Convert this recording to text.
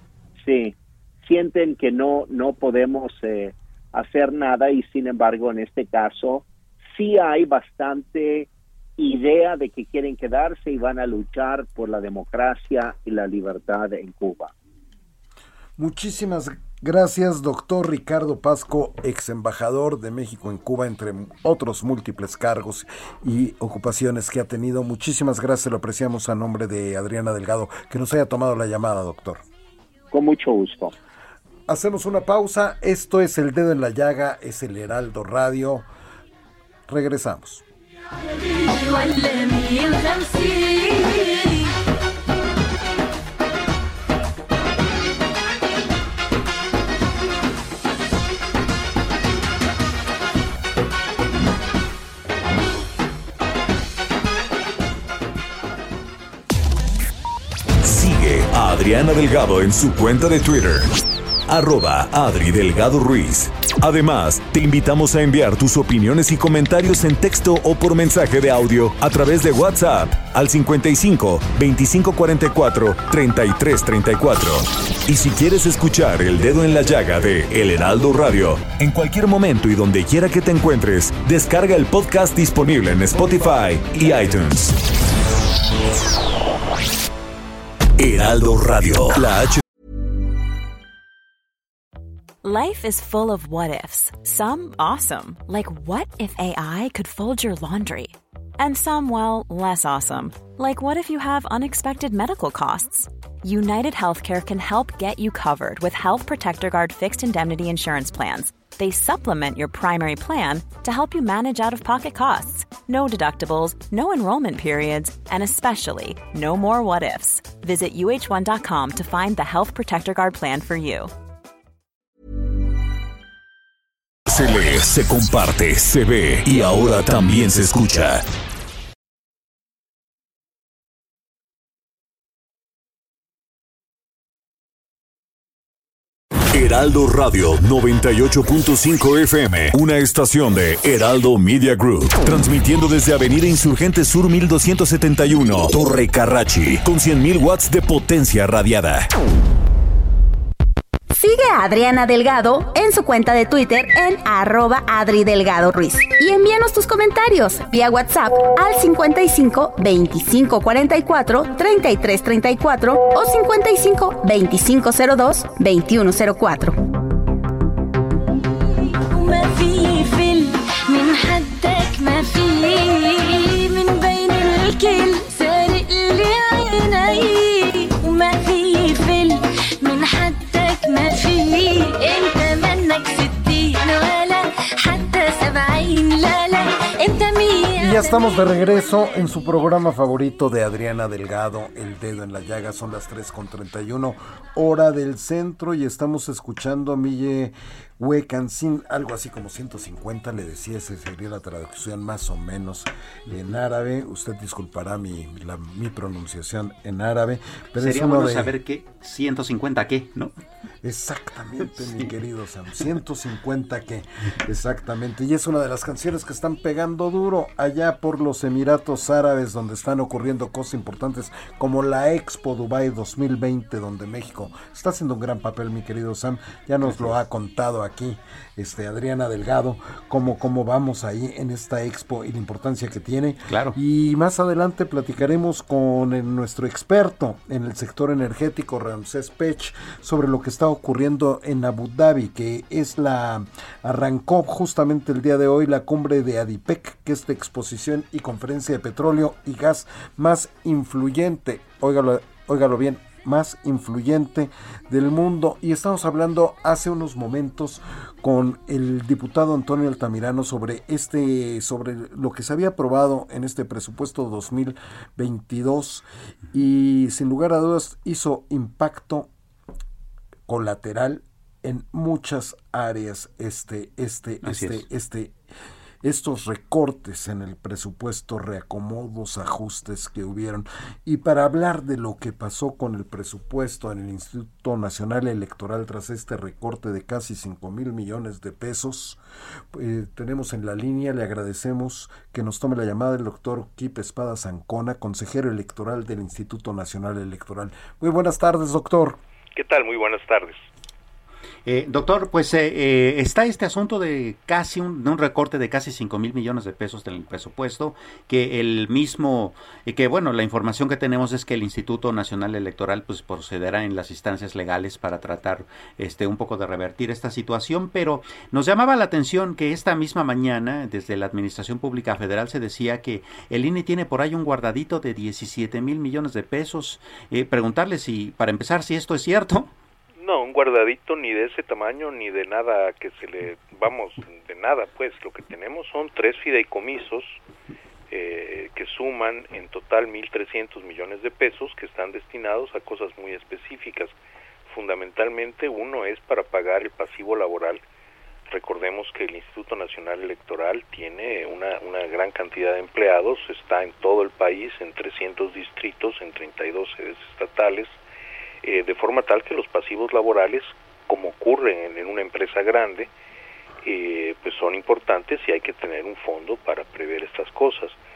Sí. sienten que no, no podemos eh, hacer nada y sin embargo en este caso sí hay bastante idea de que quieren quedarse y van a luchar por la democracia y la libertad en Cuba. Muchísimas gracias, doctor Ricardo Pasco, ex embajador de México en Cuba, entre otros múltiples cargos y ocupaciones que ha tenido. Muchísimas gracias, lo apreciamos a nombre de Adriana Delgado, que nos haya tomado la llamada, doctor. Con mucho gusto. Hacemos una pausa. Esto es El Dedo en la Llaga, es el Heraldo Radio. Regresamos. Adriana Delgado en su cuenta de Twitter, arroba Adri Delgado Ruiz. Además, te invitamos a enviar tus opiniones y comentarios en texto o por mensaje de audio a través de WhatsApp al 55 2544 3334. Y si quieres escuchar El Dedo en la Llaga de El Heraldo Radio, en cualquier momento y donde quiera que te encuentres, descarga el podcast disponible en Spotify y iTunes. Heraldo Radio, la H Life is full of what ifs. Some awesome, like what if AI could fold your laundry? And some, well, less awesome, like what if you have unexpected medical costs? United Healthcare can help get you covered with Health Protector Guard fixed indemnity insurance plans. They supplement your primary plan to help you manage out of pocket costs. No deductibles, no enrollment periods, and especially no more what ifs. Visit uh1.com to find the Health Protector Guard plan for you. Se lee, se comparte, se ve y ahora también se escucha. Heraldo Radio 98.5 FM, una estación de Heraldo Media Group, transmitiendo desde Avenida Insurgente Sur 1271, Torre Carrachi, con 100.000 watts de potencia radiada. Sigue a Adriana Delgado en su cuenta de Twitter en arroba Adri Delgado Ruiz. Y envíanos tus comentarios vía WhatsApp al 55 25 44 33 34 o 55 25 02 21 04. ما في فيلم من حدك ما ya estamos de regreso en su programa favorito de Adriana Delgado, El Dedo en la Llaga. Son las 3.31 hora del centro y estamos escuchando a Mille Huecancín, algo así como 150, le decía, esa sería la traducción más o menos en árabe. Usted disculpará mi, la- mi pronunciación en árabe, pero Sería es uno bueno de... saber qué, 150 qué, ¿no? Exactamente, mi querido Sam. 150 que, exactamente. Y es una de las canciones que están pegando duro allá por los Emiratos Árabes, donde están ocurriendo cosas importantes como la Expo Dubai 2020, donde México está haciendo un gran papel, mi querido Sam. Ya nos lo ha contado aquí este Adriana Delgado, cómo, cómo vamos ahí en esta expo y la importancia que tiene. Claro. Y más adelante platicaremos con el- nuestro experto en el sector energético, Ramsés Pech, sobre lo que está ocurriendo en Abu Dhabi, que es la arrancó justamente el día de hoy la cumbre de ADIPEC, que es la exposición y conferencia de petróleo y gas más influyente. Óigalo, óigalo bien, más influyente del mundo y estamos hablando hace unos momentos con el diputado Antonio Altamirano sobre este sobre lo que se había aprobado en este presupuesto 2022 y sin lugar a dudas hizo impacto colateral en muchas áreas este este Así este es. este estos recortes en el presupuesto, reacomodos, ajustes que hubieron. Y para hablar de lo que pasó con el presupuesto en el Instituto Nacional Electoral tras este recorte de casi 5 mil millones de pesos, eh, tenemos en la línea, le agradecemos que nos tome la llamada el doctor Kip Espada Zancona, consejero electoral del Instituto Nacional Electoral. Muy buenas tardes, doctor. ¿Qué tal? Muy buenas tardes. Eh, doctor, pues eh, eh, está este asunto de casi un, de un recorte de casi 5 mil millones de pesos del presupuesto, que el mismo, y que bueno, la información que tenemos es que el Instituto Nacional Electoral pues procederá en las instancias legales para tratar este un poco de revertir esta situación, pero nos llamaba la atención que esta misma mañana desde la Administración Pública Federal se decía que el INE tiene por ahí un guardadito de 17 mil millones de pesos. preguntarle si, para empezar, si esto es cierto. No, un guardadito ni de ese tamaño ni de nada que se le, vamos, de nada, pues lo que tenemos son tres fideicomisos eh, que suman en total 1.300 millones de pesos que están destinados a cosas muy específicas. Fundamentalmente uno es para pagar el pasivo laboral. Recordemos que el Instituto Nacional Electoral tiene una, una gran cantidad de empleados, está en todo el país, en 300 distritos, en 32 sedes estatales, eh, de forma tal que los pasivos laborales, como ocurre en, una empresa grande, eh, pues son importantes y hay que tener un fondo para prever estas cosas.